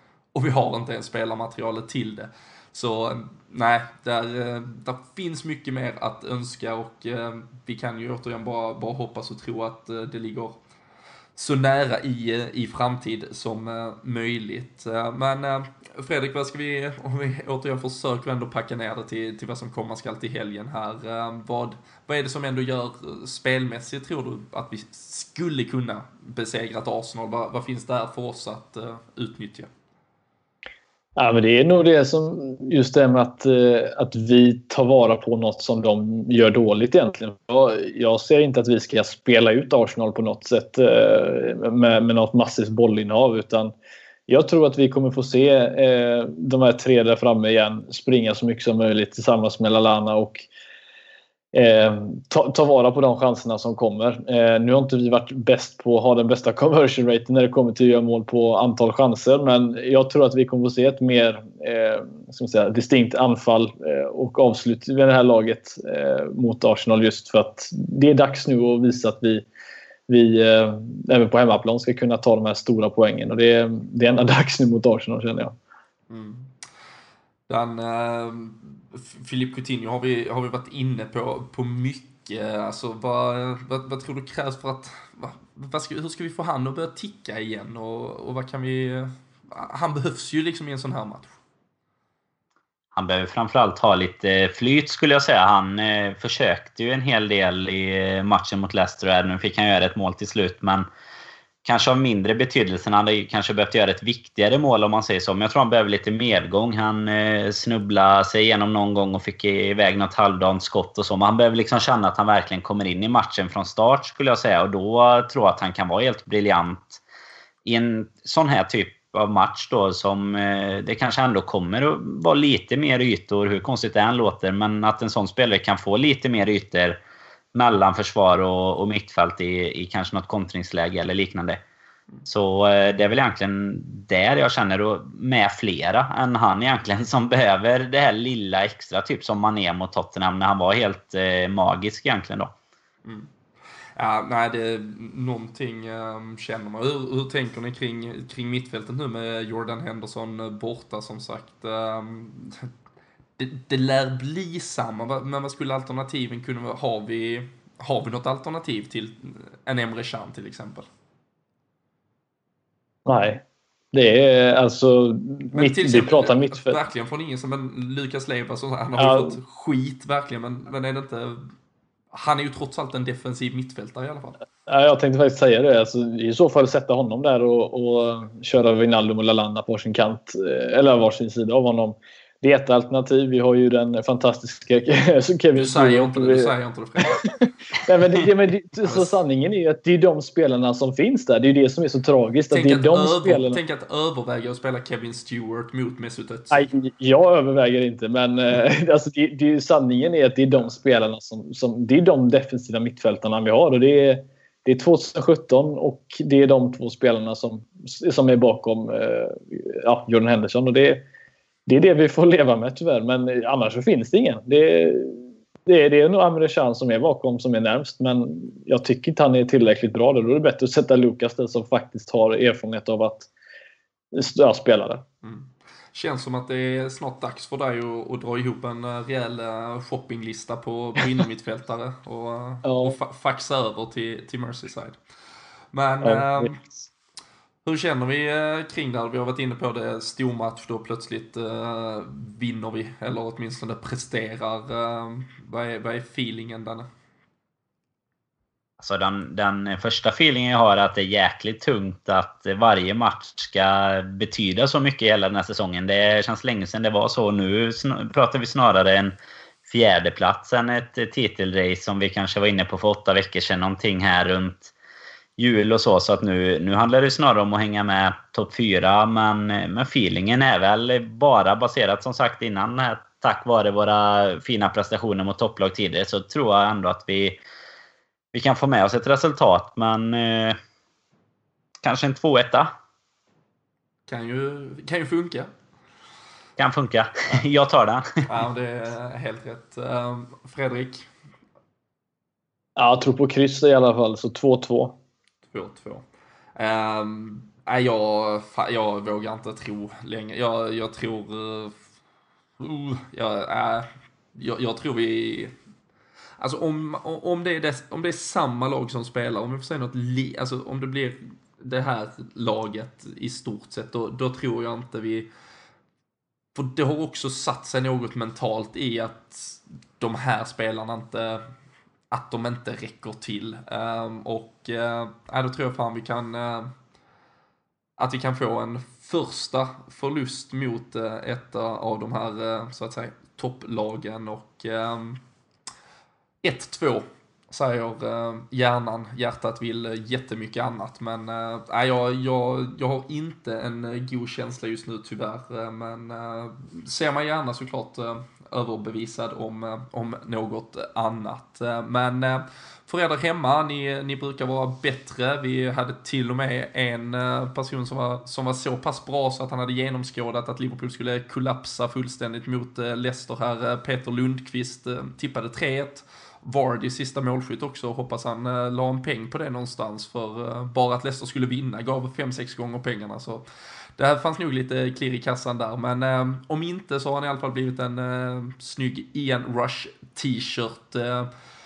och vi har inte ens spelarmaterialet till det. Så nej, där, eh, där finns mycket mer att önska och eh, vi kan ju återigen bara, bara hoppas och tro att eh, det ligger så nära i, i framtid som eh, möjligt. Eh, men eh, Fredrik, vad ska vi, om vi återigen försöker ändå packa ner det till, till vad som komma skall till helgen här. Vad, vad är det som ändå gör spelmässigt, tror du, att vi skulle kunna besegra ett Arsenal? Vad, vad finns där för oss att utnyttja? Ja, men det är nog det som just det med att, eh, att vi tar vara på något som de gör dåligt egentligen. Jag ser inte att vi ska spela ut Arsenal på något sätt eh, med, med något massivt bollinnehav utan jag tror att vi kommer få se eh, de här tre där framme igen springa så mycket som möjligt tillsammans med Lalana och eh, ta, ta, vara på de chanserna som kommer. Eh, nu har inte vi varit bäst på att ha den bästa conversion raten när det kommer till att göra mål på antal chanser. Men jag tror att vi kommer att se ett mer eh, ska man säga, distinkt anfall eh, och avslut vid det här laget eh, mot Arsenal just för att det är dags nu att visa att vi vi eh, även på hemmaplan ska kunna ta de här stora poängen. Och det är, det är ändå dags nu mot Arsenal känner jag. Mm. Den, eh, Filip Coutinho har vi, har vi varit inne på, på mycket. Alltså, vad, vad, vad tror du krävs för att... Vad, ska, hur ska vi få han att börja ticka igen? Och, och vad kan vi... Han behövs ju liksom i en sån här match. Han behöver framförallt ha lite flyt skulle jag säga. Han eh, försökte ju en hel del i eh, matchen mot Leicester. Nu fick han göra ett mål till slut, men kanske av mindre betydelse. Han hade kanske behövt göra ett viktigare mål om man säger så. Men jag tror han behöver lite medgång. Han eh, snubblade sig igenom någon gång och fick iväg något halvdant skott och så. Men han behöver liksom känna att han verkligen kommer in i matchen från start skulle jag säga. Och då tror jag att han kan vara helt briljant i en sån här typ av match då som eh, det kanske ändå kommer att vara lite mer ytor, hur konstigt det än låter. Men att en sån spelare kan få lite mer ytor mellan försvar och, och mittfält i, i kanske något kontringsläge eller liknande. Så eh, det är väl egentligen där jag känner, och med flera än han egentligen, som behöver det här lilla extra. Typ som Mané mot Tottenham när han var helt eh, magisk egentligen då. Mm. Ja, nej, det är någonting um, känner man. Hur, hur tänker ni kring, kring mittfältet nu med Jordan Henderson borta som sagt? Um, det, det lär bli samma, men vad skulle alternativen kunna vara? Har vi, har vi något alternativ till en Emre Can till exempel? Nej. Det är alltså... Mitt, vi pratar mittfält. Verkligen från ingen som en Lukas Leiva, han har ja. fått skit verkligen, men, men är det inte... Han är ju trots allt en defensiv mittfältare i alla fall. Ja, jag tänkte faktiskt säga det. Alltså, I så fall sätta honom där och, och köra Wijnaldum och Lalana på varsin kant. Eh, eller varsin sida av honom. Det är ett alternativ. Vi har ju den fantastiska Kevin Du säger inte, du säger inte det Nej, men det, men det, så sanningen är ju att det är de spelarna som finns där. Det är det som är så tragiskt. Tänk, att det är att, de över, spelarna... tänk att överväga att spela Kevin Stewart mot Mesut Özil. Nej, jag överväger inte. Men eh, alltså, det, det, sanningen är att det är de spelarna som, som... Det är de defensiva mittfältarna vi har. Och det är, det är 2017 och det är de två spelarna som, som är bakom eh, ja, Jordan Henderson. Och det det är det vi får leva med tyvärr. Men annars så finns det ingen. Det, det, är, det är nog Amre som är bakom som är närmst. Men jag tycker inte han är tillräckligt bra. Då, är det bättre att sätta Lukas där som faktiskt har erfarenhet av att ja, spela det. Mm. Känns som att det är snart dags för dig att, att dra ihop en eh, rejäl eh, shoppinglista på, på innermittfältare och, ja. och faxa över till, till Merseyside. Men ja, äh, hur känner vi eh, kring det? här? Vi har varit inne på det, stor match då plötsligt eh, vinner vi, eller åtminstone presterar. Eh, vad, är, vad är feelingen Danne? Alltså den, den första feelingen jag har är att det är jäkligt tungt att varje match ska betyda så mycket hela den här säsongen. Det känns länge sedan det var så. Nu pratar vi snarare en fjärdeplats än ett titelrace som vi kanske var inne på för åtta veckor sedan. Någonting här runt jul och så. Så att nu, nu handlar det snarare om att hänga med topp 4. Men, men feelingen är väl bara baserat som sagt innan här, tack vare våra fina prestationer mot topplag tidigare så tror jag ändå att vi, vi kan få med oss ett resultat. Men eh, kanske en 2-1. Kan ju, kan ju funka. Kan funka. Jag tar den. ja, det är helt rätt. Ehm, Fredrik? Ja, jag tror på kryss i alla fall, så 2-2. 2-2. Um, ehm, nej, jag, jag vågar inte tro längre. Jag, jag tror... Uh, jag, uh, jag, jag, tror vi... Alltså om, om, det är dess, om det är samma lag som spelar, om vi får säga något li, alltså om det blir det här laget i stort sett, då, då tror jag inte vi... För det har också satt sig något mentalt i att de här spelarna inte att de inte räcker till. Ehm, och äh, då tror jag fan vi kan eh, att vi kan få en första förlust mot eh, ett av de här så att säga topplagen och ehm, 1-2 säger hjärnan. Hjärtat vill jättemycket annat men äh, jag, jag, jag har inte en god känsla just nu tyvärr men äh, ser man gärna såklart överbevisad om, eh, om något annat. Eh, men för er där hemma, ni, ni brukar vara bättre. Vi hade till och med en eh, person som var, som var så pass bra så att han hade genomskådat att Liverpool skulle kollapsa fullständigt mot Leicester här. Peter Lundqvist tippade 3-1. Vardy sista målskytt också, hoppas han la en peng på det någonstans för bara att Leicester skulle vinna gav 5-6 gånger pengarna så det här fanns nog lite klirr i kassan där, men eh, om inte så har han i alla fall blivit en eh, snygg Ian Rush t-shirt. Eh,